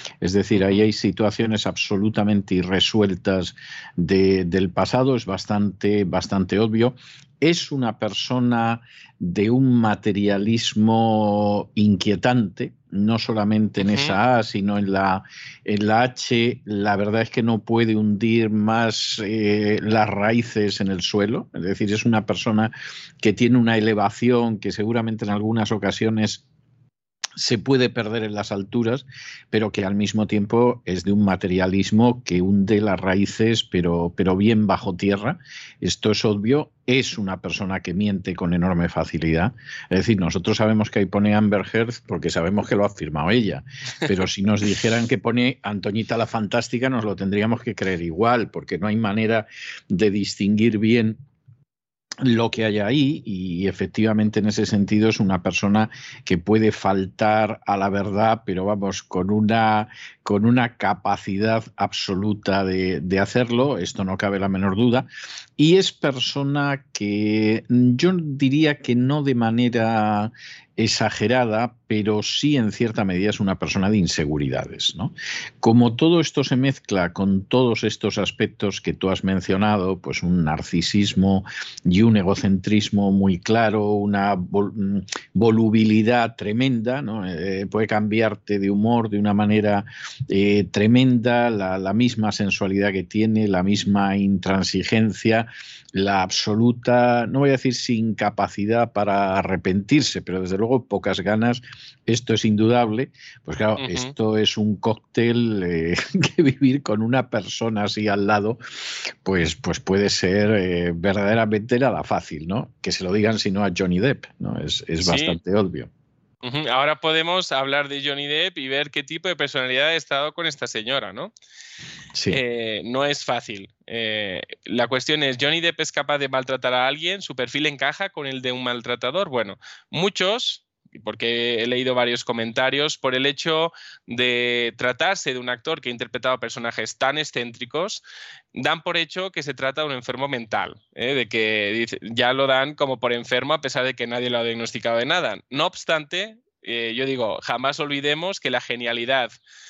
Es decir, ahí hay situaciones absolutamente irresueltas del pasado, es bastante, bastante obvio es una persona de un materialismo inquietante, no solamente en esa A, sino en la, en la H, la verdad es que no puede hundir más eh, las raíces en el suelo, es decir, es una persona que tiene una elevación que seguramente en algunas ocasiones se puede perder en las alturas, pero que al mismo tiempo es de un materialismo que hunde las raíces, pero, pero bien bajo tierra. Esto es obvio. Es una persona que miente con enorme facilidad. Es decir, nosotros sabemos que ahí pone Amber Heard porque sabemos que lo ha firmado ella. Pero si nos dijeran que pone Antoñita la Fantástica, nos lo tendríamos que creer igual, porque no hay manera de distinguir bien lo que hay ahí y efectivamente en ese sentido es una persona que puede faltar a la verdad, pero vamos, con una, con una capacidad absoluta de, de hacerlo, esto no cabe la menor duda, y es persona que yo diría que no de manera exagerada, pero sí en cierta medida es una persona de inseguridades. ¿no? Como todo esto se mezcla con todos estos aspectos que tú has mencionado, pues un narcisismo y un egocentrismo muy claro, una volubilidad tremenda, ¿no? Eh, puede cambiarte de humor de una manera eh, tremenda, la misma sensualidad que tiene, la misma intransigencia, la absoluta, no voy a decir sin capacidad para arrepentirse, pero desde luego pocas ganas, esto es indudable. Pues claro, esto es un cóctel eh, que vivir con una persona así al lado, pues, pues puede ser eh, verdaderamente nada fácil, ¿no? Que se lo digan sino a Johnny Depp, ¿no? Es, bastante obvio. Ahora podemos hablar de Johnny Depp y ver qué tipo de personalidad ha estado con esta señora, ¿no? Sí. Eh, no es fácil. Eh, la cuestión es, ¿Johnny Depp es capaz de maltratar a alguien? ¿Su perfil encaja con el de un maltratador? Bueno, muchos porque he leído varios comentarios, por el hecho de tratarse de un actor que ha interpretado personajes tan excéntricos, dan por hecho que se trata de un enfermo mental, ¿eh? de que ya lo dan como por enfermo a pesar de que nadie lo ha diagnosticado de nada. No obstante, eh, yo digo, jamás olvidemos que la genialidad